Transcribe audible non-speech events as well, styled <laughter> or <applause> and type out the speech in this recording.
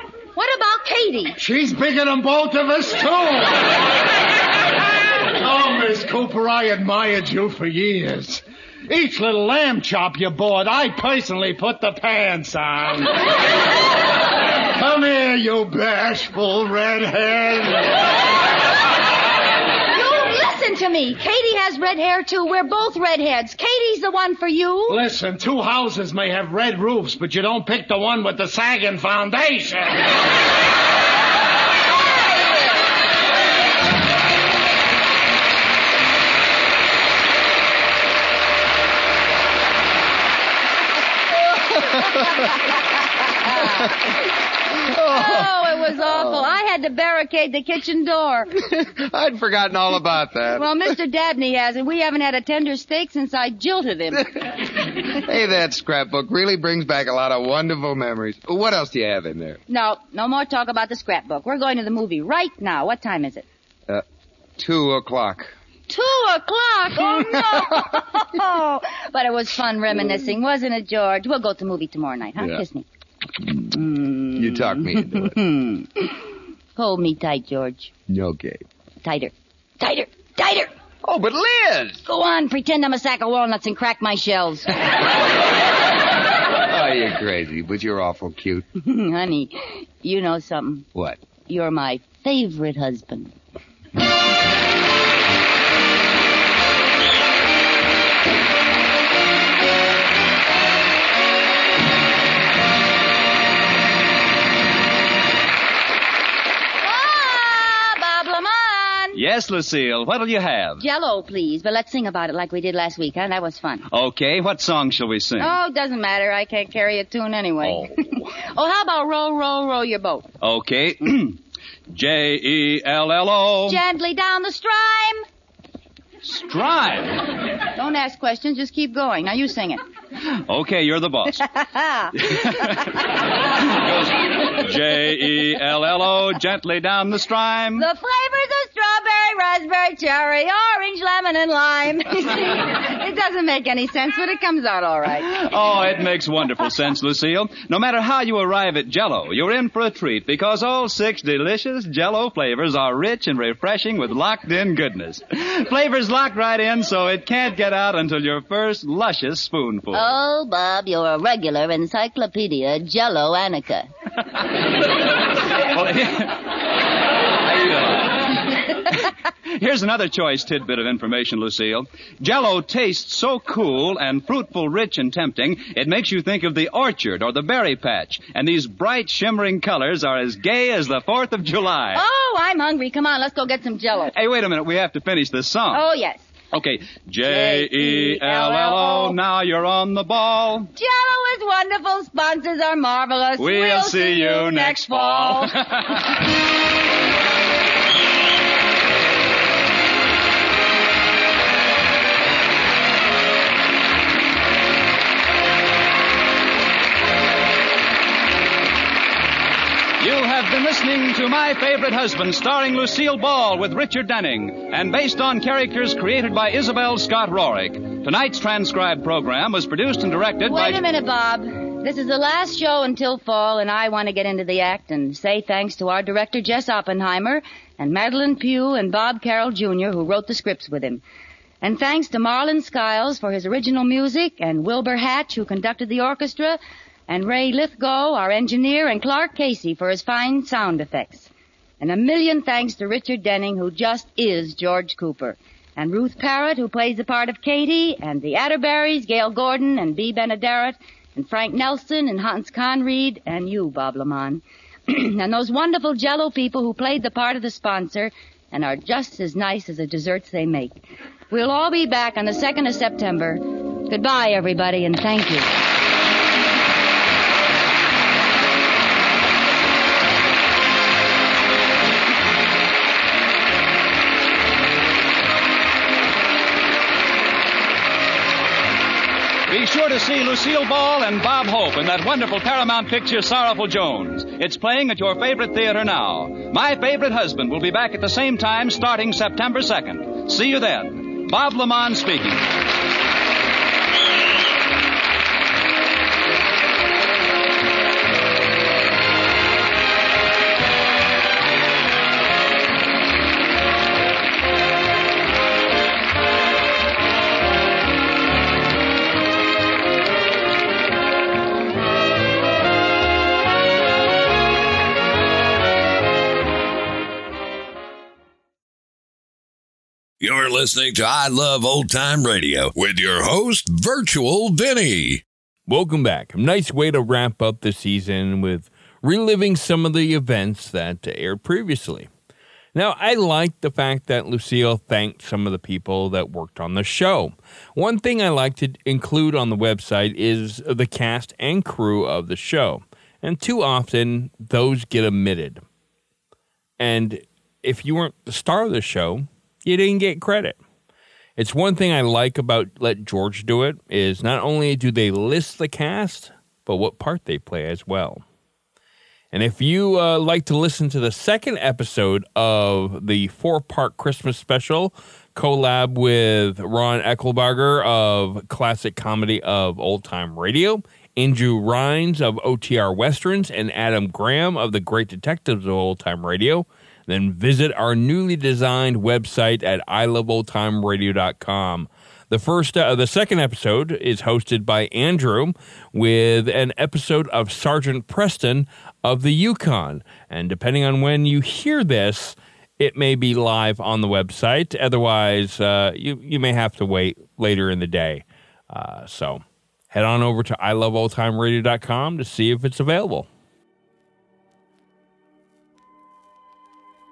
What about Katie? She's bigger than both of us, too. Oh, Miss Cooper, I admired you for years. Each little lamb chop you bought, I personally put the pants on. Come here, you bashful redhead. You listen to me. Katie has red hair, too. We're both redheads. Katie's the one for you. Listen, two houses may have red roofs, but you don't pick the one with the sagging foundation. Oh, it was awful. I had to barricade the kitchen door. <laughs> I'd forgotten all about that. Well, Mr. Dabney has it. We haven't had a tender steak since I jilted <laughs> him. hey, that scrapbook really brings back a lot of wonderful memories. What else do you have in there? No, no more talk about the scrapbook. We're going to the movie right now. What time is it? Uh, two o'clock. Two o'clock. Oh no! <laughs> but it was fun reminiscing, wasn't it, George? We'll go to the movie tomorrow night, huh? Yeah. Kiss me. You talk me into <laughs> it. Hold me tight, George. okay. Tighter, tighter, tighter. Oh, but Liz! Go on, pretend I'm a sack of walnuts and crack my shells. <laughs> Oh, you're crazy, but you're awful cute. Honey, you know something. What? You're my favorite husband. Ah, Ah, Bob Lamont. Yes, Lucille, what'll you have? Jello, please, but let's sing about it like we did last week, huh? That was fun. Okay, what song shall we sing? Oh, doesn't matter. I can't carry a tune anyway. <laughs> Oh, how about roll, roll, roll your <laughs> boat? Okay. <clears throat> J E L L O. Gently down the strime. Stride. Don't ask questions. Just keep going. Now you sing it. Okay, you're the boss. J E L L O, gently down the strime. <laughs> The flavors of strawberry, raspberry, cherry, orange, lemon, and lime. You see, <laughs> it doesn't make any sense, but it comes out all right. Oh, it makes wonderful sense, Lucille. No matter how you arrive at Jello, you're in for a treat because all six delicious Jello flavors are rich and refreshing with locked-in goodness. Flavors locked right in, so it can't get out until your first luscious spoonful. Oh, Bob, you're a regular encyclopedia, Jello Annika. Well, <laughs> Here's another choice tidbit of information, Lucille. Jello tastes so cool and fruitful, rich and tempting, it makes you think of the orchard or the berry patch. And these bright, shimmering colors are as gay as the 4th of July. Oh, I'm hungry. Come on, let's go get some jello. Hey, wait a minute. We have to finish this song. Oh, yes. Okay. J E L L O. Now you're on the ball. Jello is wonderful. Sponsors are marvelous. We'll, see, you next fall. <laughs> You have been listening to My Favorite Husband, starring Lucille Ball with Richard Denning, and based on characters created by Isabel Scott Rorick. Tonight's transcribed program was produced and directed by. Wait a minute, Bob. This is the last show until fall, and I want to get into the act and say thanks to our director, Jess Oppenheimer, and Madeline Pugh and Bob Carroll Jr., who wrote the scripts with him. And thanks to Marlon Skiles for his original music, and Wilbur Hatch, who conducted the orchestra, and Ray Lithgow, our engineer, and Clark Casey for his fine sound effects. And a million thanks to Richard Denning, who just is George Cooper. And Ruth Parrott, who plays the part of Katie, and the Atterberries, Gail Gordon, and Bee Benaderet, and Frank Nelson, and Hans Conried, and you, Bob Lamont. <clears throat> and those wonderful jello people who played the part of the sponsor and are just as nice as the desserts they make. We'll all be back on the 2nd of September. Goodbye, everybody, and thank you. Be sure to see Lucille Ball and Bob Hope in that wonderful Paramount picture, Sorrowful Jones. It's playing at your favorite theater now. My Favorite Husband will be back at the same time starting September 2nd. See you then. Bob Lamont speaking. You're listening to I Love Old Time Radio with your host, Virtual Vinny. Welcome back. Nice way to wrap up the season with reliving some of the events that aired previously. Now, I like the fact that Lucille thanked some of the people that worked on the show. One thing I like to include on the website is the cast and crew of the show, and too often those get omitted. And if you weren't the star of the show, you didn't get credit. It's one thing I like about Let George Do It is not only do they list the cast, but what part they play as well. And if you uh, like to listen to the second episode of the four part Christmas special collab with Ron Eckelbarger of Classic Comedy of Old Time Radio, Andrew Rhines of OTR Westerns, and Adam Graham of The Great Detectives of Old Time Radio, then visit our newly designed website at iloveoldtimeradio.com. The first, uh, the second episode is hosted by Andrew with an episode of Sergeant Preston of the Yukon. And depending on when you hear this, it may be live on the website. Otherwise, uh, you you may have to wait later in the day. Uh, so head on over to iloveoldtimeradio.com to see if it's available.